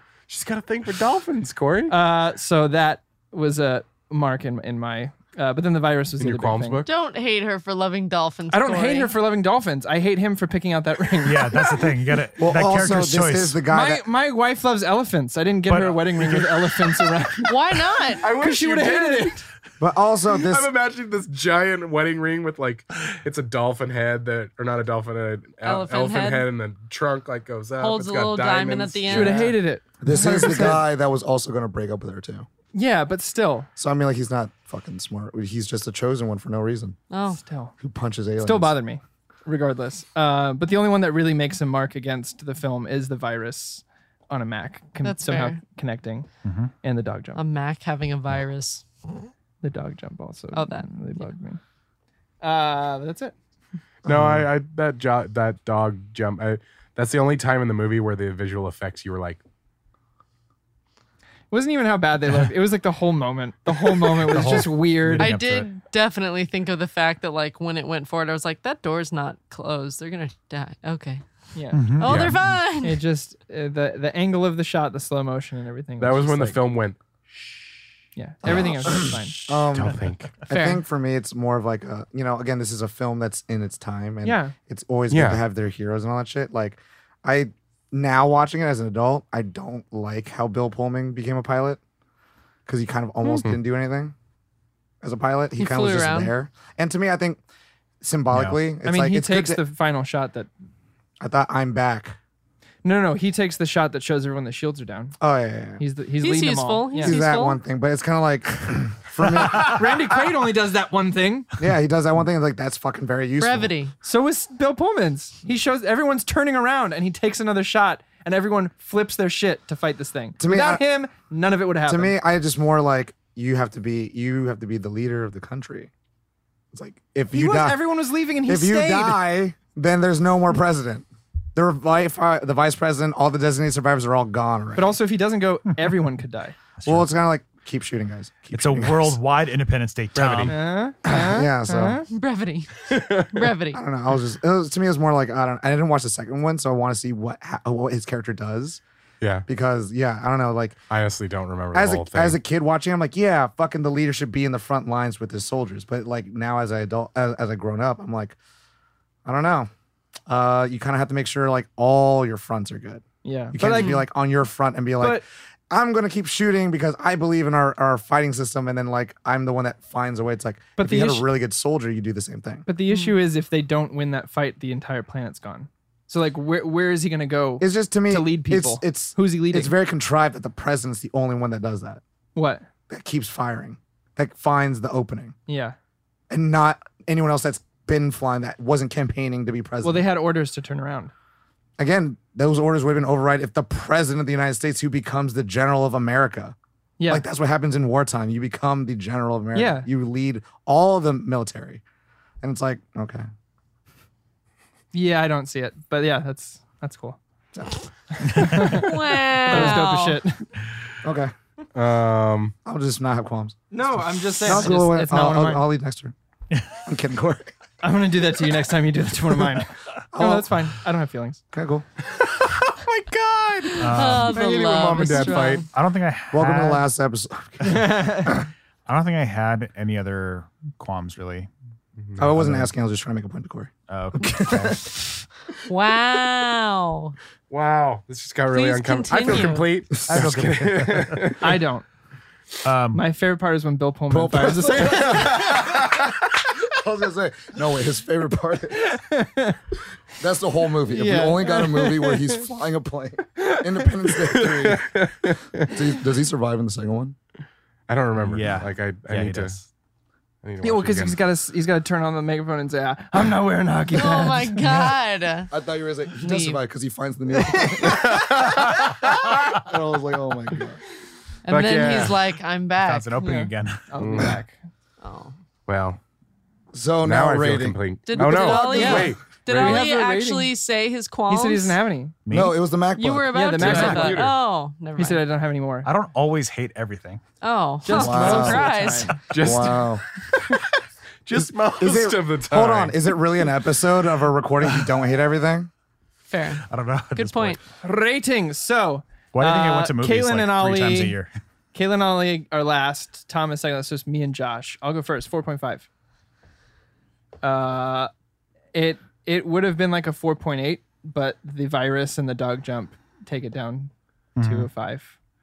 She's got a thing for dolphins, Corey. Uh, so that was a mark in in my Uh, but then the virus was in the your other big qualms thing. book. Don't hate her for loving dolphins. I don't Corey. hate her for loving dolphins. I hate him for picking out that ring. Yeah, that's the thing. You got to Well, that also, character's this choice. is the guy My, that. my wife loves elephants. I didn't get But- her a wedding ring with elephants around. Why not? I wish She would have hated it. But also this. I'm imagining this giant wedding ring with like, it's a dolphin head that, or not a dolphin head, an el- Elephant elephant, head. head. and the trunk like goes up. Holds It's a got little diamonds. diamond at the She would end. have hated it. This is the guy that was also going to break up with her too. Yeah, but still, So I mean, like he's not fucking smart. He's just a chosen one for no reason. Oh, still, Who punches aliens? still bothered me. Regardless, uh, but the only one that really makes a mark against the film is the virus on a Mac con- That's somehow fair. Oh. connecting, and the dog jump. a Mac having a virus. the dog jump also. Oh, that, really bugged me. Uh, but that's it. No, I, I that jo- that dog jump. I, that's the only time in the movie where the visual effects you were like, It wasn't even how bad they looked. It was like the whole moment. The whole moment was just weird. I up to did definitely think of the fact that like when it went forward, I was like, that door's not closed. They're gonna die. Okay. yeah. Oh, Yeah. they're fine. It just uh, the the angle of the shot, the slow motion, and everything. that was just when the like- film went. Yeah, everything else was fine. Um, Don't think. I Fair. think for me, it's more of like a you know, again, this is a film that's in its time, and Yeah. it's always Yeah. good to have their heroes and all that shit. Like, I now watching it as an adult, I don't like how Bill Pullman became a pilot because he kind of almost Hmm. didn't do anything as a pilot. He, He kind of was flew just around. there. And to me, I think symbolically, it's I mean, like he it's good takes to- the final shot that. I thought I'm back. No, no, no, he takes the shot that shows everyone the shields are down. Oh yeah, yeah, yeah. He's the, he's, He's leading them all. useful. Yeah. He's that useful. one thing, but it's kind of like for me, Randy Quaid only does that one thing. yeah, he does that one thing. Like that's fucking very useful. Brevity. So is Bill Pullman's. He shows everyone's turning around and he takes another shot and everyone flips their shit to fight this thing. To me, Without I- him, none of it would happen. to me, I just more like you have to be you have to be the leader of the country. It's like if He you was- die, everyone was leaving and he if stayed. you die, then there's no more president. The vice uh, the vice president, all the designated survivors are all gone. Right? But also, if he doesn't go, everyone could die. well, it's kind of like keep shooting, guys. Keep It's a shooting, guys. worldwide Independence Day. Tom. Huh? yeah. So Uh-huh. Brevity. Brevity. I don't know. I was just it was, to me, it was more like I don't. I didn't watch the second one, so I want to see what ha- what his character does Yeah, because yeah, I don't know. Like I honestly don't remember as the a, whole thing. as a kid watching, I'm like, yeah, fucking the leader should be in the front lines with his soldiers. But like now, as I adult, as, as I grown up, I'm like, I don't know. Uh, you kind of have to make sure like all your fronts are good. yeah. You But can't like, just be like on your front and be like, But- I'm gonna keep shooting because I believe in our, our fighting system, and then like I'm the one that finds a way. It's like, But if you the have issue- a really good soldier, you do the same thing. but the issue is if they don't win that fight, the entire planet's gone. So like, where where is he gonna go? It's just to me to lead it's- people. It's, Who's he leading? It's very contrived that the president's the only one that does that, what? that keeps firing, that finds the opening. Yeah. and not anyone else that's been flying that wasn't campaigning to be president. Well, they had orders to turn around. Again, those orders would have been override if the president of the United States who becomes the general of America. Yeah. Like that's what happens in wartime. You become the general of America. Yeah. You lead all the military. And it's like, okay. yeah, I don't see it, but yeah, that's that's cool. Wow. That was dope as shit. Okay. um, I'll just not have qualms. No, I'm just saying. I'll it's go just- away. it's I'll, not one of I'll, mine. I'll lead next turn. I'm kidding, Corey. I'm gonna do that to you next time you do that to one of mine. no, that's fine. I don't have feelings. Okay, cool. my God. Um, Oh, I the hate it when love mom and is dad strong. fight. I don't think I. Welcome to had- the last episode. I don't think I had any other qualms really. I wasn't asking, I was just trying to make a point to Corey. Oh, okay. Wow. Wow, this just got really Please uncomfortable. I continue. feel complete. I feel complete. I don't. um, My favorite part is when Bill Pullman. fires the same. I was gonna say, no way, his favorite part. is- That's the whole movie. If Yeah. we only got a movie where he's flying a plane, Independence Day three. Does he, does he survive in the second one? I don't remember. Yeah. like I, I Yeah, he need to. does. I need to Yeah, well, watch it because he's again. got to he's got to turn on the megaphone and say, "Ah, "I'm not wearing hockey pads." Oh my god. I thought you were gonna say he does Leave. survive because he finds the new. and I was like, oh my god. And Fuck then yeah. he's like, I'm back. that's an opening Yeah. again. I'll be back. Oh. well. So now, Now I feel rating. complete. Did- oh did no! all- yeah. Wait, Did Really? Ali We have a rating. actually say his qualms? He said he doesn't have any. Me? No, it was the MacBook. You were about Yeah, the to. I Mac thought. computer. Oh, never He mind. said, "I don't have any more." I don't always hate everything. oh, Just huh, most of the surprise. time. just wow. just most Is it- of the time. Hold on. Is it really an episode of a recording? You don't hit everything. Fair. I don't know. at Good this point. Ratings. So, Why do you think I uh, went to movies Caitlin like and Ali three times a year? Caitlin and Ollie are last. Thomas second. That's just me and Josh. I'll go first. Four point five. Uh, it it would have been like a four point eight, but the virus and the dog jump take it down Mm-hmm. to a five